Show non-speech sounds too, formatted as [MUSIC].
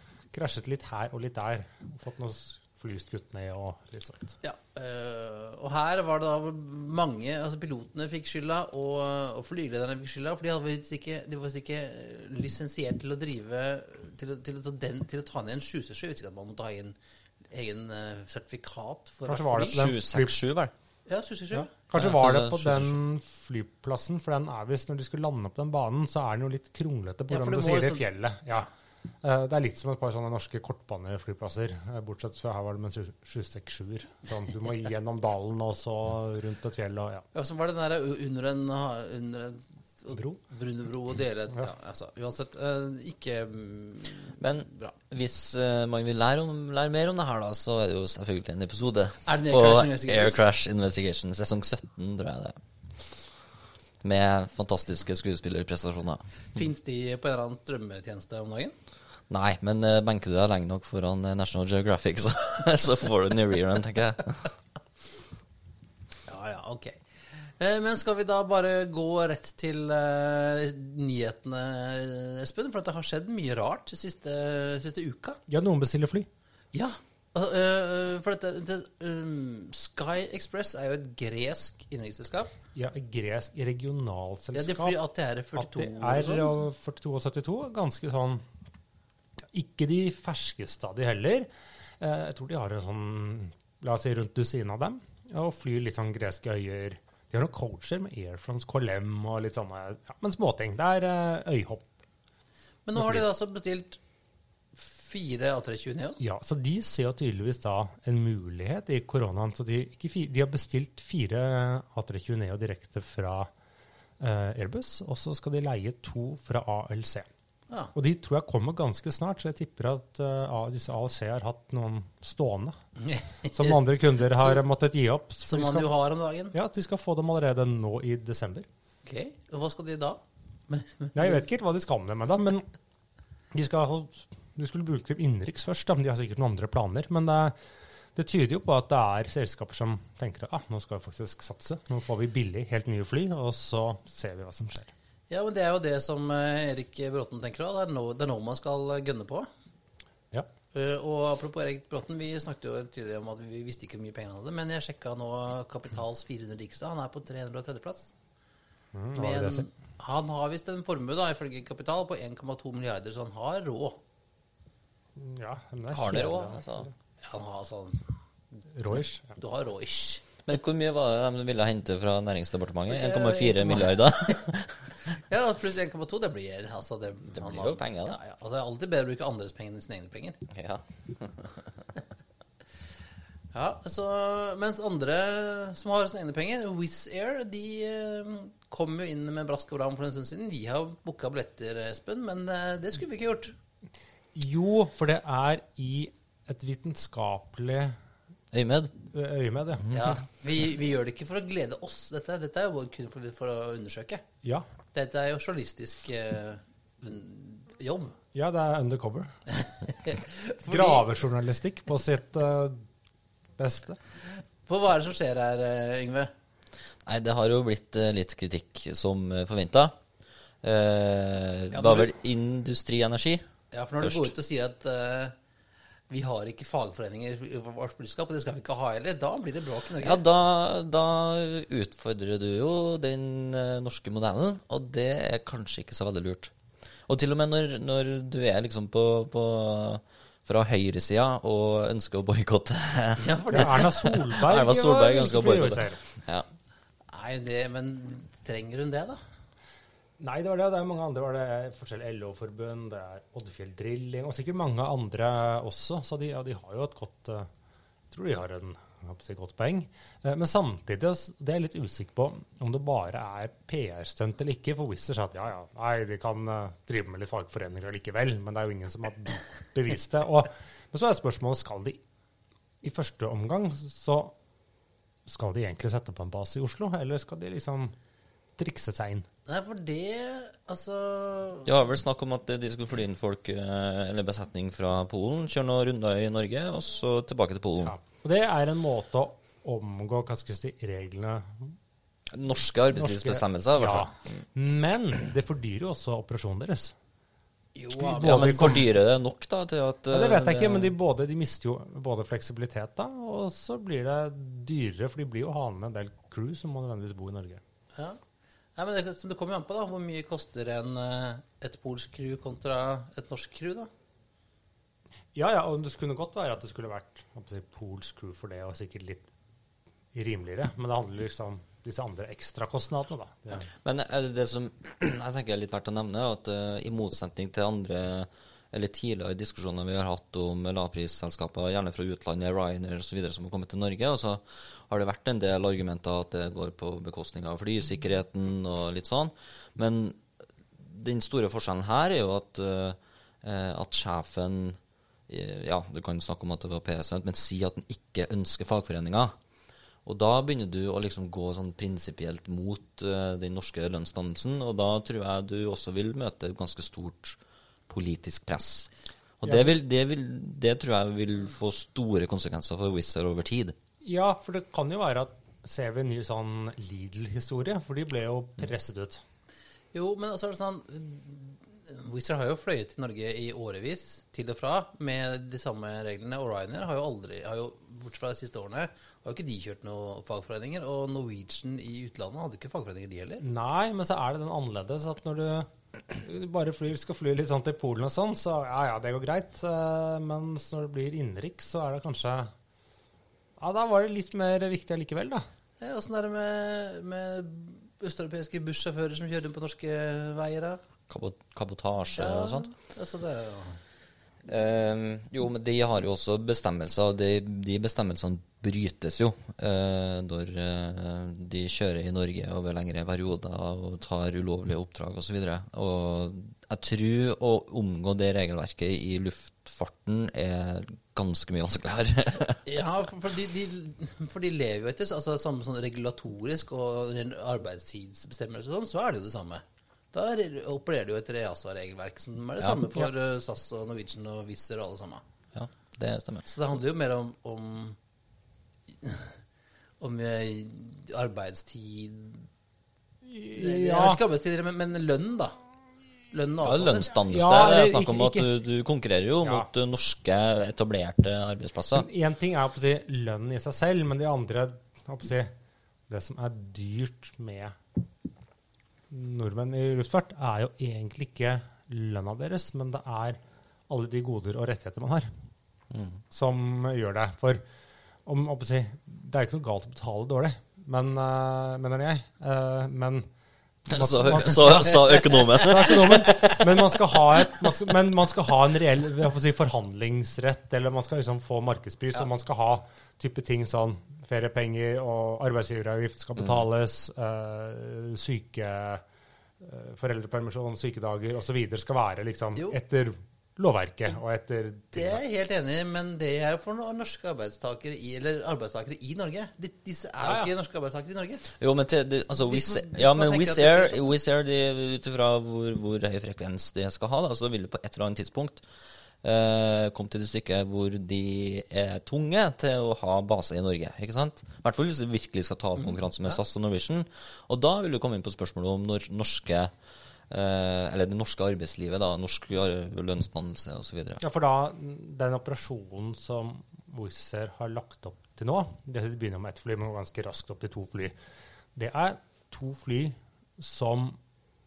krasjet litt her og litt der. Fått noe fly kutt ned og litt sånt. Ja, øh, og her var det da mange Altså pilotene fikk skylda, og, og flygelederne fikk skylda, for de, hadde visst ikke, de var visst ikke lisensiert til å drive Til til ta, den, til å ta ned en 767. Jeg visste ikke at man måtte ha inn egen øh, sertifikat for Kanskje hvert fly. 767, vel? Ja, 767. Ja. Kanskje var det på den flyplassen, for den er visst Når de skulle lande på den banen, så er den jo litt kronglete på Ja, det du sier det i fjellet. Ja. Eh, Det er litt som et par sånne norske kortbaneflyplasser, eh, bortsett fra her var det med 767-er. Sånn, du må gjennom dalen og så rundt et fjell og ja. Ja, så var det den der under en, under en Bro? Brunebro og dere ja. altså, Uansett, ikke mm, Men bra. hvis eh, man vil lære, om, lære mer om det her, da, så er det jo selvfølgelig en episode Er det på Air Crash Investigation? Air Crash Investigation, sesong 17, tror jeg det er. Med fantastiske skuespillerprestasjoner. Fins de på en eller annen strømmetjeneste om dagen? Nei, men uh, benker du deg lenge nok foran eh, National Geographic, så, [LAUGHS] så får du den i rerun, tenker jeg. Ja, ja, ok. Eh, Men skal vi da bare gå rett til eh, nyhetene, Espen? For at det har skjedd mye rart siste, siste uka. Ja, noen bestiller fly. Ja. Altså, eh, for dette, det, um, Sky Express er jo et gresk innenriksselskap. Ja, et gresk Ja, det regionalselskap. flyr ATR 42 At det og er sånn. 42 og 72, ganske sånn Ikke de ferskeste av de heller. Eh, Jeg tror de har en sånn, la oss si rundt dusin av dem, og flyr litt sånn greske øyer. De har noen coacher med Air France Colem og litt sånne ja, Men småting. Det er eh, øyhopp. Men nå har de da altså bestilt fire A320 Neo. Ja, så de ser jo tydeligvis da en mulighet i koronaen. Så de, ikke fi, de har bestilt fire A320 Neo direkte fra eh, Airbus, og så skal de leie to fra ALC. Ja. Og de tror jeg kommer ganske snart, så jeg tipper at uh, disse ALC har hatt noen stående. [LAUGHS] Som andre kunder har måttet gi opp. Så Som man skal, jo har om dagen. ja, de skal få dem allerede nå i desember. Ok, Og hva skal de da? [LAUGHS] Nei, Jeg vet ikke helt hva de skal med dem, men de skal De skulle bruke dem innenriks først, da, men de har sikkert noen andre planer. Men det, det tyder jo på at det er selskaper som tenker at ah, nå skal vi faktisk satse. Nå får vi billig, helt nye fly, og så ser vi hva som skjer. ja, men det er jo det som eh, Erik Bråten tenker òg. Det, er nå- man skal gønne på. Ja. Eh, og apropos Erik Bråten, vi snakket jo tidligere om at vi visste ikke hvor mye penger han hadde, men jeg sjekka nå Kapitals 400 rikeste. Han er på 330.-plass. Mm, hva vil det si? han har visst en formue, da, ifølge Kapital, på 1,2 milliarder, så han har råd. Ja, men det er Har dere òg? Altså. Ja, han har sånn Roish. Ja. Du har råd-ish. Men hvor mye var det de ville hente fra Næringsdepartementet? Eh, 1,4 milliarder? [LAUGHS] Ja, pluss 1,2, det blir altså det, Det blir jo penger, da. Ja, ja. Altså, det er alltid bedre å bruke andres penger enn sine egne penger. Ja. [LAUGHS] Ja, så, Mens andre som har sine egne penger, Wizz Air, de eh, kom jo inn med brask og bram for en stund siden. Vi har booka billetter, Espen, men eh, det skulle vi ikke gjort. Jo, for det er i et vitenskapelig Øymed? øyemed, ja. Ja, vi, vi gjør det ikke for å glede oss, dette, dette er jo kun for, for å undersøke. Ja. Dette er jo journalistisk eh, jobb. ja, det er undercover. [LAUGHS] Fordi- Gravejournalistikk på sitt uh, beste. For hva er det som skjer her, Yngve? Nei, det har jo blitt uh, litt kritikk som forventa. Uh, Ja, det var vel Industri Energi. Ja, for når Først. du går ut og sier at uh, vi har ikke fagforeninger i vårt budskap, og det skal vi ikke ha heller, da blir det bråk i Norge. Ja, da, da utfordrer du jo den eh, norske modellen, og det er kanskje ikke så veldig lurt. Og til og med når, når du er liksom på, på fra høyresida og ønsker å boikotte [LAUGHS] Ja, for det, Erna Solberg, Erna Solberg var ønsker å boikotte. Ja. Nei, det, men trenger hun det, da? Nei, det var det. Det er mange andre. Det er forskjellige LO-forbund, det er Oddfjell Drilling, og sikkert mange andre også. Så de, ja, de har jo et godt eh, Jeg tror de har en si, godt poeng. Eh, Men samtidig, det er jeg litt usikker på om det bare er PR-stunt eller ikke. For Wizz sa at ja, ja, nei, de kan eh, drive med litt fagforeninger likevel, men det er jo ingen som har bevist det. Og, men så er spørsmålet skal de i første omgang så skal de egentlig sette på en base i Oslo, eller skal de liksom trikse seg inn? Nei, for det Altså Det var vel snakk om at de skulle fly inn folk, eh, eller besetning fra Polen, kjøre noen runder i Norge, og så tilbake til Polen. Ja. Og det er en måte å omgå hva skal jeg si, reglene Norske arbeidslivsbestemmelser, i hvert Ja. Men det fordyrer jo også operasjonen deres. Jo, Ja, ja, men fordyrer det nok da til at Ja, det vet jeg det, ikke, men de, både, de mister jo både fleksibilitet da, og så blir det dyrere, for de blir jo ha med en del crew som må nødvendigvis bo i Norge. ja. Nei, men det, det kommer jo an på da, hvor mye koster en, eh, et polsk crew kontra et norsk crew, da. Ja, ja, og det kunne godt være at det skulle vært si, polsk crew for det, og sikkert litt rimeligere, men det handler liksom om disse andre ekstrakostnadene, da. Det, Men er det det som [CLEARS THROAT] jeg tenker er litt verdt å nevne, at uh, i motsetning til andre eller tidligere diskusjoner vi har hatt om lavprisselskaper, gjerne fra utlandet, Ryanair osv., som har kommet til Norge, og så har det vært en del argumenter at det går på bekostning av flysikkerheten og litt sånn. Men den store forskjellen her er jo at, eh, at sjefen eh, Ja, du kan snakke om at det var PR-stunt, men si at han ikke ønsker fagforeninger. Og da begynner du å liksom gå sånn prinsipielt mot eh, den norske lønnsdannelsen, og da tror jeg du også vil møte et ganske stort politisk press. Og Ja. det, vil, det, vil, det tror jeg vil få store konsekvenser for Wizz over tid. Ja, for det kan jo være at ser vi en ny sånn Lidl-historie, for de ble jo presset ut. Jo, men så er det sånn Wizz har jo fløyet til Norge i årevis, til og fra, med de samme reglene. Og Ryanair har jo aldri, har jo, bortsett fra de siste årene, har jo ikke de kjørt noen fagforeninger. Og Norwegian i utlandet hadde ikke fagforeninger, de heller. Nei, men så er det den annerledes at når du du bare flyr, skal fly litt sånn til Polen og sånn, så ja, ja, det går greit. Eh, Mens når det blir innenriks, så er det kanskje Ja, da var det litt mer viktig allikevel, da. Ja, er det med, med østeuropeiske bussjåfører som kjører på norske veier? da? Kabo- Kabotasje Ja, og sånt. Altså det er jo Eh, jo, men de har jo også bestemmelser, og de, de bestemmelsene brytes jo eh, når eh, de kjører i Norge over lengre perioder og tar ulovlige oppdrag osv. Og jeg tror å omgå det regelverket i luftfarten er ganske mye vanskeligere. [LAUGHS] Ja, for, for, de, de, for de lever jo etter altså, samme sånn regulatorisk og arbeidstidsbestemmelser og sånn, så er det jo det samme. Da re- opererer de jo etter EASA-regelverk, som er det Ja. samme for ja. SAS og Norwegian og Wizz og alle sammen. ja, det stemmer. Så det handler jo mer om om, om eh, arbeidstid Eller Ja, Ikke arbeidstid, men, men lønn, da. Lønn og Ja, avtaler. lønnsdannelse. Ja, det er snakk om at du, du konkurrerer jo Ja. mot eh, norske, etablerte arbeidsplasser. Én ting er å si lønnen i seg selv, men de andre å si, Det som er dyrt med nordmenn i luftfart, er jo egentlig ikke lønna deres, men det er alle de goder og rettigheter man har, som gjør det. For om, å si, det er jo ikke noe galt å betale dårlig, men, uh, mener jeg. Uh, men [LAUGHS] Man Så, man- så, økonomen. [LAUGHS] Økonomen, men man skal ha, et, man skal, men man skal ha en reell si, forhandlingsrett, eller man skal liksom få markedspris, og man skal ha type ting sånn feriepenger og arbeidsgiveravgift skal betales, eh, syke uh, foreldrepermisjon, sykedager osv. skal være liksom Jo. etter lovverket og etter Det er jeg helt enig i, men det er jo for noen norske arbeidstakere i, eller arbeidstakere i Norge. De, disse er jo Ja, ja. ikke norske arbeidstakere i Norge. Jo, men til, de, altså, Hvis hvis ja, men Wizz Air, de, ut ifra hvor, hvor høy frekvens de skal ha, da, så vil det på et eller annet tidspunkt eh, komme til det stykket hvor de er tunge til å ha base i Norge. ikke sant? I hvert fall hvis de virkelig skal Mm. ta opp konkurranse med SAS og Norwegian. Og da vil du komme inn på spørsmålet om når norske eller det norske arbeidslivet, da, norsk lønnsdannelse osv. Ja, for da, den operasjonen som Wizz Air har lagt opp til nå, det de begynner med ett fly, men ganske raskt opp til to fly, det er to fly som